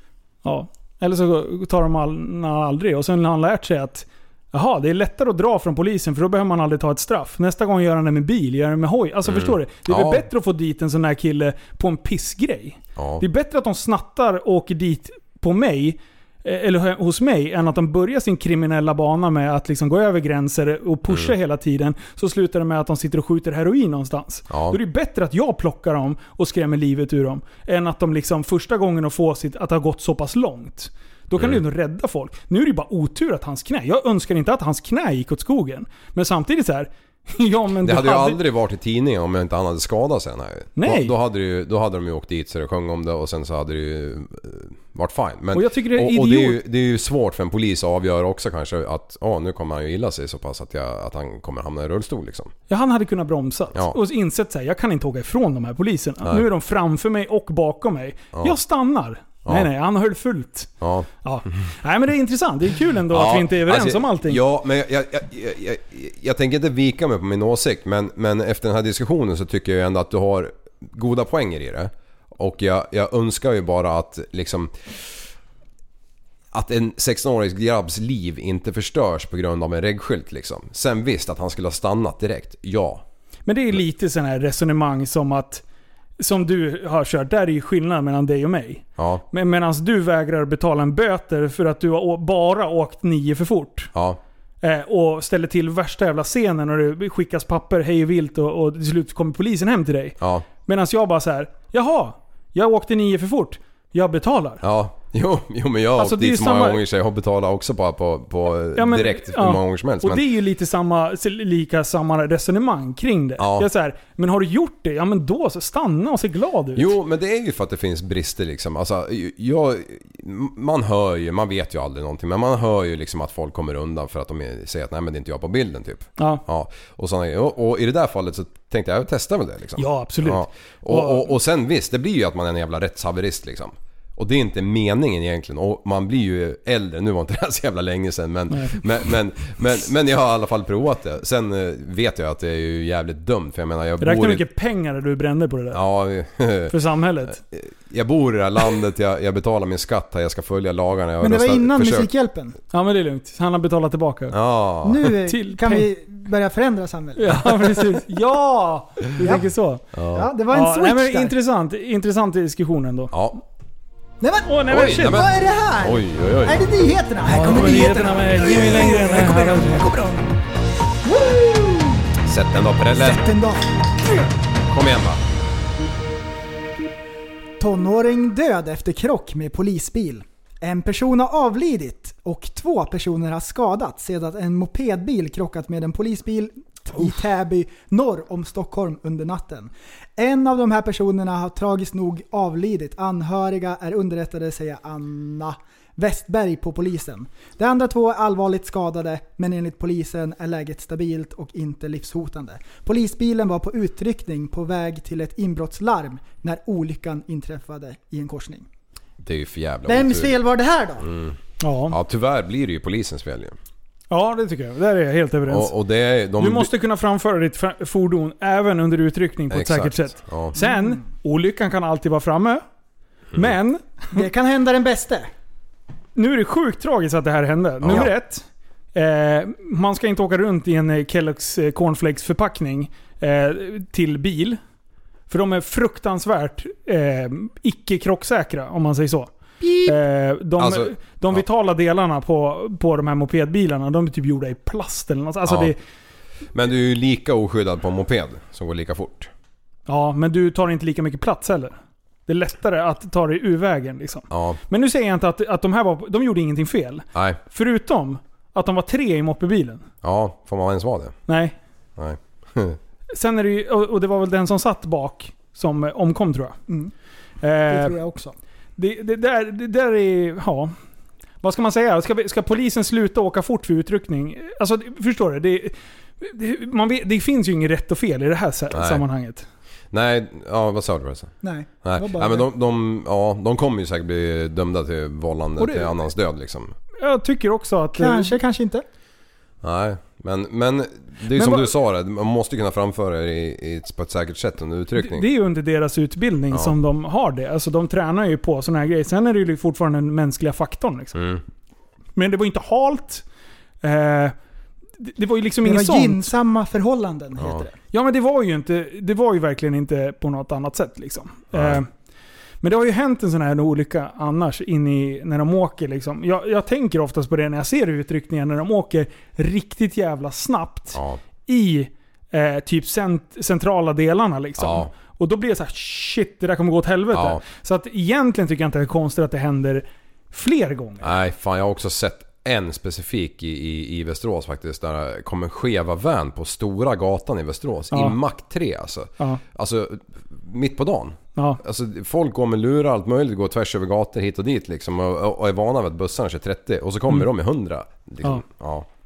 Ja. Eller så tar de all, na, aldrig och sen har han lärt sig att Jaha, det är lättare att dra från polisen för då behöver man aldrig ta ett straff. Nästa gång gör han det med bil, gör han det med hoj. Alltså Mm. förstår du? Det är väl Ja. bättre att få dit en sån här kille på en pissgrej. Ja. Det är bättre att de snattar och åker dit på mig, eh, eller hö- hos mig, än att de börjar sin kriminella bana med att liksom gå över gränser och pusha Mm. hela tiden. Så slutar det med att de sitter och skjuter heroin någonstans. Ja. Då är det ju bättre att jag plockar dem och skrämmer livet ur dem. Än att de liksom första gången och får sitt, att det har gått så pass långt. Då kan Mm. du ju rädda folk. Nu är det ju bara otur att hans knä. Jag önskar inte att hans knä gick åt skogen. Men samtidigt så här. ja men Det du hade ju aldrig varit i tidningen om jag inte han hade skadat sig. den här. Nej. Då, då, hade det ju, då hade de ju åkt dit så det sjöng om det och sen så hade det ju eh, varit fine. Men, Och jag tycker det är och, och det, är ju, idiot. det är ju svårt för en polis att avgöra också kanske att ja nu kommer han ju illa sig så pass att, jag, att han kommer hamna i rullstol liksom. Ja, han hade kunnat bromsa Ja. och insett så här, jag kan inte åka ifrån de här poliserna. Nej. Nu är de framför mig och bakom mig. Ja. Jag stannar. Ja. Nej, nej, han höll fullt. Ja. Ja. Nej, men det är intressant. Det är kul ändå att vi inte är överens alltså, om allting. Ja, men jag, jag, jag, jag, jag, jag tänker inte vika mig på min åsikt men, men efter den här diskussionen så tycker jag ändå att du har goda poänger i det. Och jag, jag önskar ju bara att liksom att en 16-årig grabbs liv inte förstörs på grund av en reggskylt liksom. Sen visst att han skulle ha stannat direkt, ja. Men det är lite sån här resonemang som att, som du har kört, där är ju skillnaden mellan dig och mig. Ja. Men medan du vägrar betala en böter för att du har å- bara åkt nio för fort. Ja. Eh, och ställer till värsta jävla scenen och det skickas papper hej och vilt och, och till slut kommer polisen hem till dig. Ja. Medan jag bara så här, jaha, jag åkte nio för fort. Jag betalar. Ja, jo, jo men jag har Alltså, åkt det är dit så ju många samma- gånger så jag har betalat också bara på, på Ja, men- direkt hur ja. många gånger som helst. Och men- det är ju lite samma, lika samma resonemang kring det. Ja. Det är så här, men har du gjort det? Ja men då så, stanna och se glad ut. Jo, men det är ju för att det finns brister liksom. Alltså, jag, man hör ju, man vet ju aldrig någonting, men man hör ju liksom att folk kommer undan för att de säger att nej men det är inte jag på bilden typ. Ja. och, såna, och, och i det där fallet så tänkte jag, jag testar väl det liksom. Ja, absolut. Och, och, och sen visst, det blir ju att man är en jävla rättshaverist liksom. Och det är inte meningen egentligen. Och man blir ju äldre, nu var inte det här så jävla länge sedan men, Nej. men, men, men, men jag har i alla fall provat det. Sen eh, vet jag att det är ju jävligt dumt för jag menar jag Räkna bor i... mycket pengar du brände på det där. Ja, För samhället. jag bor i det här landet, jag, jag betalar min skatt här, jag ska följa lagarna. Jag har Men det var röstat- innan försökt- Musikhjälpen. Ja men det är lugnt. Han har betalat tillbaka. Ja. Nu Till kan peng- vi börja förändra samhället. Ja precis. Ja! Du Ja. tänker så. Ja, det var en nej, switch men där. Intressant, intressant diskussion ändå. Ja. Nej men, Åh, nej, men shit. vad är det här? Oj, oj, oj. Är det nyheterna? Här kommer kommer nyheterna med Jimmy Längren. Här kommer de, här kommer de. Sätt den då Prelle. Sätt en dag. Kom igen va. Tonåring död efter krock med polisbil. En person har avlidit och två personer har skadats sedan en mopedbil krockat med en polisbil i Täby norr om Stockholm under natten. En av de här personerna har tragiskt nog avlidit. Anhöriga är underrättade säger Anna Westberg på polisen. De andra två är allvarligt skadade men enligt polisen är läget stabilt och inte livshotande. Polisbilen var på utryckning på väg till ett inbrottslarm när olyckan inträffade i en korsning. Det är ju för jävla Vems otur. fel var det här då? Mm. Ja. ja, tyvärr blir det ju polisens fel ju. Ja det tycker jag. Där är jag helt överens. Och, och det är, de, du måste kunna framföra ditt fra- fordon även under utryckning på ett Exakt. säkert sätt. Ja. Sen, Mm. olyckan kan alltid vara framme. Mm. Men... Det kan hända den bäste. Nu är det sjukt tragiskt att det här hände. Nummer ett. Eh, man ska inte åka runt i en eh, Kellogg's eh, cornflakes-förpackning eh, till bil. För de är fruktansvärt eh, icke-krocksäkra, om man säger så. Eh, de, Alltså, de vitala delarna på, på de här mopedbilarna, de är typ gjorda i plast eller något. Alltså Ja. det, Men du är ju lika oskyddad på en moped som går lika fort. ja, men du tar inte lika mycket plats heller. Det är lättare att ta dig ur vägen liksom. Ja, Men nu säger jag inte att, att de här var, de gjorde ingenting fel. nej. Förutom att de var tre i moppebilen. Ja, får man ens vara det? Nej. Nej. Sen är det ju, och och det var väl den som satt bak som eh, omkom tror jag. Mm. Eh, Det tror jag också. Det, det, där, det där är... Ja. Vad ska man säga? Ska, vi- ska polisen sluta åka fort vid utryckning? Alltså, det- förstår du? Det, det, man vet, det finns ju inget rätt och fel i det här sa- Nej. sammanhanget. Nej, ja vad sa du Rosa? Nej. Nej, var bara nej men det. de, de, ja, de kommer ju säkert bli dömda till vållande Och det- till annans död liksom. Jag tycker också att... eh, Kanske, kanske inte. Nej, men, men det är ju Men som vad- du sa det, man måste ju kunna framföra det i, i, på ett säkert sätt under Det, utryckning. det är ju under deras utbildning Ja. som de har det. Alltså de tränar ju på sådana här grejer. Sen är det ju fortfarande den mänskliga faktorn liksom. Mm. Men det var inte halt. Eh, det, det var ju liksom Det inget var sånt. gynnsamma förhållanden heter det. Ja men det var ju inte, det var ju verkligen inte på något annat sätt liksom. Eh, men det har ju hänt en sån här olycka annars in i, när de åker liksom. Jag, jag tänker oftast på det när jag ser utryckningar när de åker riktigt jävla snabbt i eh, typ cent, centrala delarna liksom. Ja. Och då blir det så här: shit det där kommer gå åt helvete. Ja. Så att egentligen tycker jag inte det är konstigt att det händer fler gånger. Nej, fan jag har också sett en specifik i, i, i Västerås faktiskt. Där kom en skeva van på Stora gatan i Västerås. Ja. I Mack 3 alltså. Ja. Alltså mitt på dagen. Ja. Alltså, folk går med lurar allt möjligt, går tvärs över gator hit och dit liksom. Och, och är vana vid att bussarna kör 30 och så kommer Mm. de i 100. Liksom. Ja.